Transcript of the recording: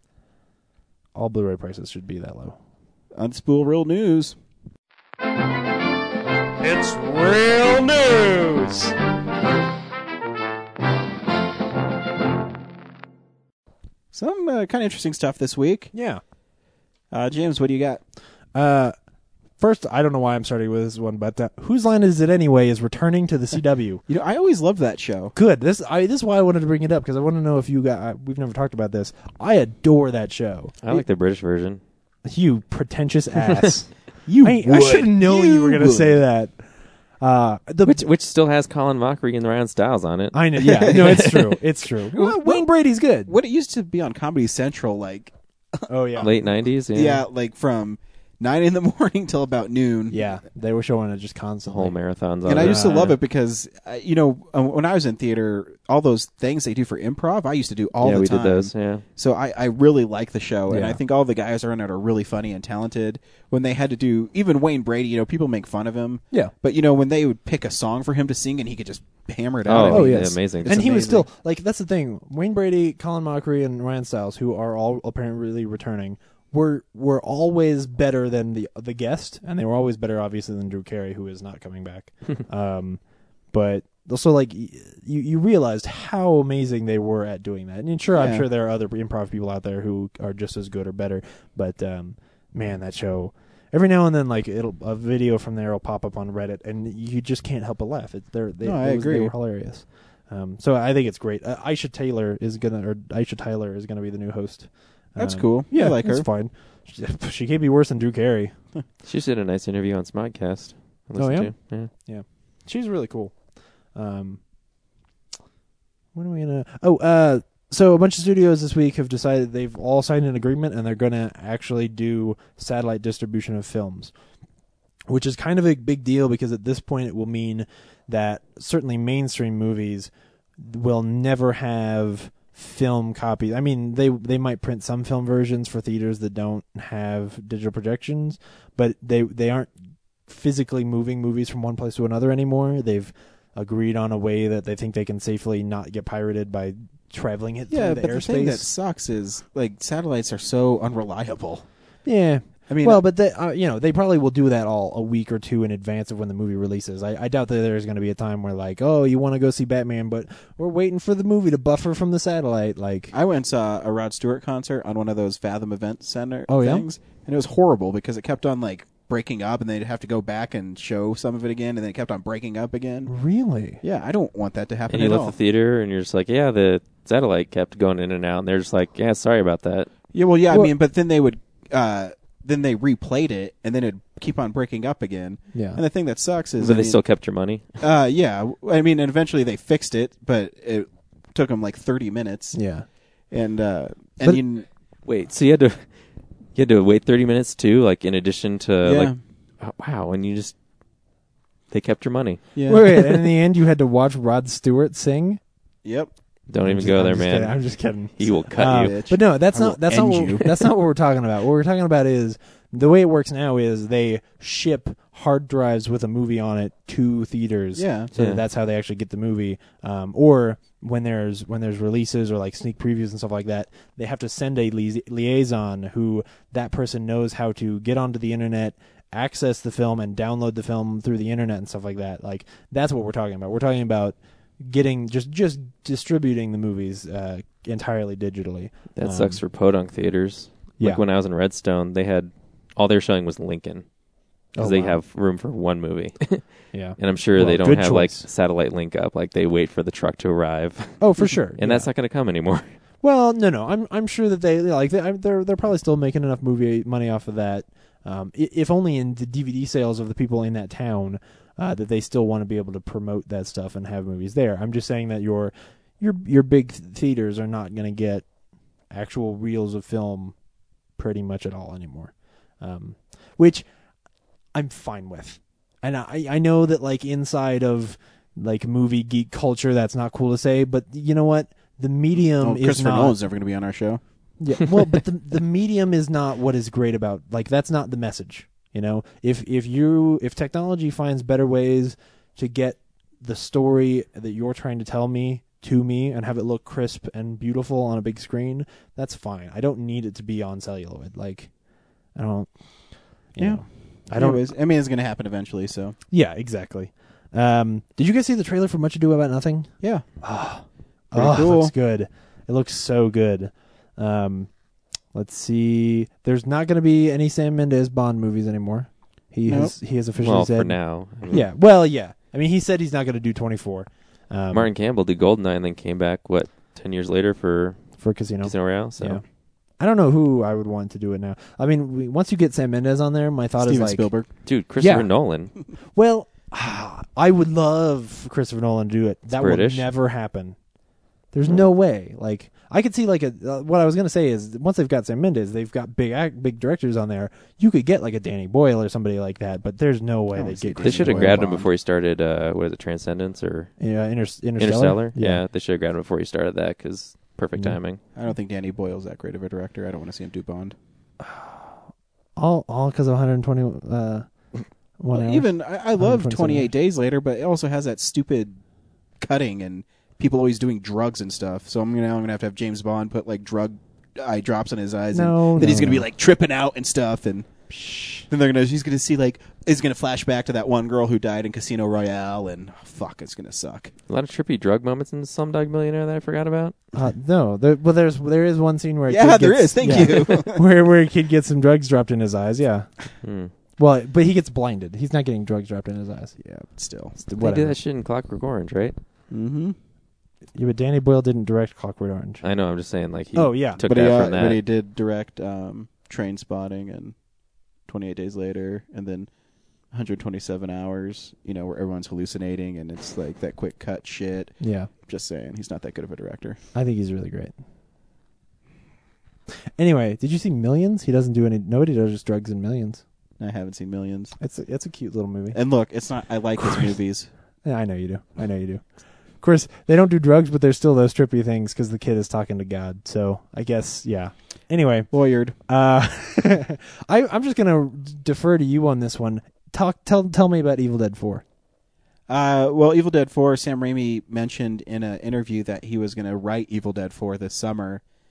All Blu-ray prices should be that low. Unspool real news. It's real news. Some uh, kind of interesting stuff this week. Yeah. Uh, James, what do you got? Uh, first, I don't know why I'm starting with this one, but uh, whose line is it anyway? Is returning to the CW. You know, I always loved that show. Good. This I this is why I wanted to bring it up because I want to know if you got. I, we've never talked about this. I adore that show. I like the British version. You pretentious ass. You I, I should have known you, were going to say that. Uh, the Which which still has Colin Mockery and Ryan Stiles on it. I know. Yeah, no, it's true. It's true. Well, Wayne Brady's good. What it used to be on Comedy Central, like Oh yeah, Late nineties, yeah. yeah, like from nine in the morning till about noon. yeah. They were showing it just constantly. Whole marathons on And it. I used to Yeah. love it because, uh, you know, uh, when I was in theater, all those things they do for improv, I used to do all yeah, the we time. did those. Yeah, So I, I really like the show, and Yeah. I think all the guys on it are really funny and talented. When they had to do even Wayne Brady, you know, people make fun of him. Yeah. But you know, when they would pick a song for him to sing, and he could just hammer it out. Oh, I mean, Oh yeah, yes, amazing. And It's he was amazing. still like that's the thing. Wayne Brady, Colin Mockery, and Ryan Stiles, who are all apparently returning, were were always better than the the guest, and they were always better, obviously, than Drew Carey, who is not coming back. um, but also like y- you you realized how amazing they were at doing that. And sure, I'm Yeah. sure there are other improv people out there who are just as good or better. But um, man, that show. Every now and then, like it'll a video from there will pop up on Reddit, and you just can't help but laugh. It, they're, they, No, I it was- They agree. were hilarious. Um, so I think it's great. Uh, Aisha Taylor is gonna, or Aisha Tyler is gonna be the new host. That's Um, cool. Yeah, I like it's her. fine. She, she can't be worse than Drew Carey. she just did a nice interview on Smodcast. I Oh, listened yeah? to. yeah. She's really cool. Um, when are we gonna? Oh, uh, so a bunch of studios this week have decided they've all signed an agreement and they're gonna actually do satellite distribution of films, which is kind of a big deal because at this point it will mean that certainly mainstream movies will never have film copies. I mean, they they might print some film versions for theaters that don't have digital projections, but they they aren't physically moving movies from one place to another anymore. They've agreed on a way that they think they can safely not get pirated by traveling it Yeah, through the but the airspace. thing that sucks is like satellites are so unreliable. yeah. I mean, well, but they, uh, you know, they probably will do that all a week or two in advance of when the movie releases. I, I doubt that there's going to be a time where like, oh, you want to go see Batman, but we're waiting for the movie to buffer from the satellite. Like, I went and saw a Rod Stewart concert on one of those Fathom Event Center Oh, yeah? things, and it was horrible because it kept on like breaking up, and they'd have to go back and show some of it again, and then it kept on breaking up again. really? Yeah, I don't want that to happen And you at left all. the theater, and you're just like, yeah, the satellite kept going in and out, and they're just like, yeah, sorry about that. Yeah, well, yeah, Well- I mean, but then they would, uh, then they replayed it, and then it'd keep on breaking up again. Yeah. And the thing that sucks is, But I they mean, still kept your money. uh, yeah, w- I mean, and eventually they fixed it, but it took them like thirty minutes. Yeah. and uh, and But- you, Wait, so you had to you had to wait thirty minutes too, like in addition to yeah, like oh, wow, and you just they kept your money. yeah, Wait, wait, and in the end, you had to watch Rod Stewart sing. yep. Don't I'm even just- go I'm there, just man. kidding. I'm just kidding. He will cut Um, you. bitch. But no, that's I will not that's not end what, you. that's not what we're talking about. What we're talking about is the way it works now is they ship hard drives with a movie on it to theaters. Yeah. so Yeah. that's how they actually get the movie. Um, or when there's when there's releases or like sneak previews and stuff like that, they have to send a lia- liaison who that person knows how to get onto the internet. Access the film and download the film through the internet and stuff like that. Like that's what we're talking about. We're talking about getting just just distributing the movies uh, entirely digitally. That Um, sucks for podunk theaters. yeah. Like when I was in Redstone, they had all they were showing was Lincoln. Because Oh, they wow. have room for one movie. Yeah. and I'm sure Well, they don't good have like choice. satellite link up. Like they wait for the truck to arrive. Oh, for sure. and that's not going to come anymore. well, no, no. I'm I'm sure that they like they, I'm- they're they're probably still making enough movie money off of that. Um, i- if only in the DVD sales of the people in that town, uh, that they still want to be able to promote that stuff and have movies there. I'm just saying that your your your big theaters are not going to get actual reels of film pretty much at all anymore. Um, which I'm fine with. And I I know that like inside of like movie geek culture that's not cool to say, but you know what? The medium Well, Um, is Oh, Christopher not Nolan's never going to be on our show. yeah. Well, but the the medium is not what is great about. Like that's not the message. You know, if if you if technology finds better ways to get the story that you're trying to tell me to me and have it look crisp and beautiful on a big screen, that's fine. I don't need it to be on celluloid. Like I don't. you Yeah. know. I don't. Anyways, I mean, it's going to happen eventually. So Yeah, exactly. Um, did you guys see the trailer for Much Ado About Nothing? yeah, Pretty Oh, it cool. looks good. It looks so good. Um, let's see. There's not going to be any Sam Mendes Bond movies anymore. He Nope. has he has officially Well, said for now. I mean, Yeah. Well, yeah. I mean, he said he's not going to do 24 um, Martin Campbell did Goldeneye and then came back what ten years later for for Casino. Casino Royale. So Yeah. I don't know who I would want to do it now. I mean, we, once you get Sam Mendes on there, my thought Steven is like, Spielberg. dude, Christopher Yeah. Nolan. well, I would love for Christopher Nolan to do it. That British. will never happen. There's no way. Like I could see like a uh, what I was gonna say is once they've got Sam Mendes, they've got big act, big directors on there. You could get like a Danny Boyle or somebody like that, but there's no I way they wanna see get. They Christopher should have Nolan grabbed him Bond. before he started. Uh, what is it, Transcendence or Yeah, Inter- Interstellar. Interstellar? Yeah, they should have grabbed him before he started that because perfect Yeah. timing. I don't think Danny Boyle's that great of a director. I don't want to see him do Bond. all all because of 120 uh, one Well, hour. even I, I love 127 28 hours. Days Later, but it also has that stupid cutting and people always doing drugs and stuff. So I'm gonna now I'm gonna have to have James Bond put like drug eye drops on his eyes, No, and then no, he's gonna be no. like tripping out and stuff, and then they're gonna he's gonna see like is gonna flash back to that one girl who died in Casino Royale, and fuck, it's gonna suck. A lot of trippy drug moments in Slumdog Millionaire that I forgot about. Uh, no, there, well, there's there is one scene where a yeah, kid there gets- is. Thank yeah. you. where where a kid gets some drugs dropped in his eyes. Yeah. Hmm. Well, but he gets blinded. He's not getting drugs dropped in his eyes. yeah, but still. They did Whatever. that shit in Clockwork Orange, right? Mm-hmm. Yeah, but Danny Boyle didn't direct Clockwork Orange. I know. I'm just saying, like Uh, he oh yeah, took but, that he, uh, from that. but he did direct um, Train Spotting and 28 Days Later, and then 127 Hours. You know, where everyone's hallucinating and it's like that quick cut shit. yeah. Just saying, he's not that good of a director. I think he's really great. Anyway, did you see Millions? He doesn't do any. Nobody does drugs in Millions. I haven't seen Millions. It's a, it's a cute little movie. And look, it's not. I like his movies. Yeah, I know you do. I know you do. Of course, they don't do drugs, but there's still those trippy things because the kid is talking to God. So I guess yeah. Anyway, Lawyered. uh, I I'm just gonna defer to you on this one. Talk tell tell me about Evil Dead Four. Uh, well, Evil Dead 4, Sam Raimi mentioned in an interview that he was going to write Evil Dead 4 this summer.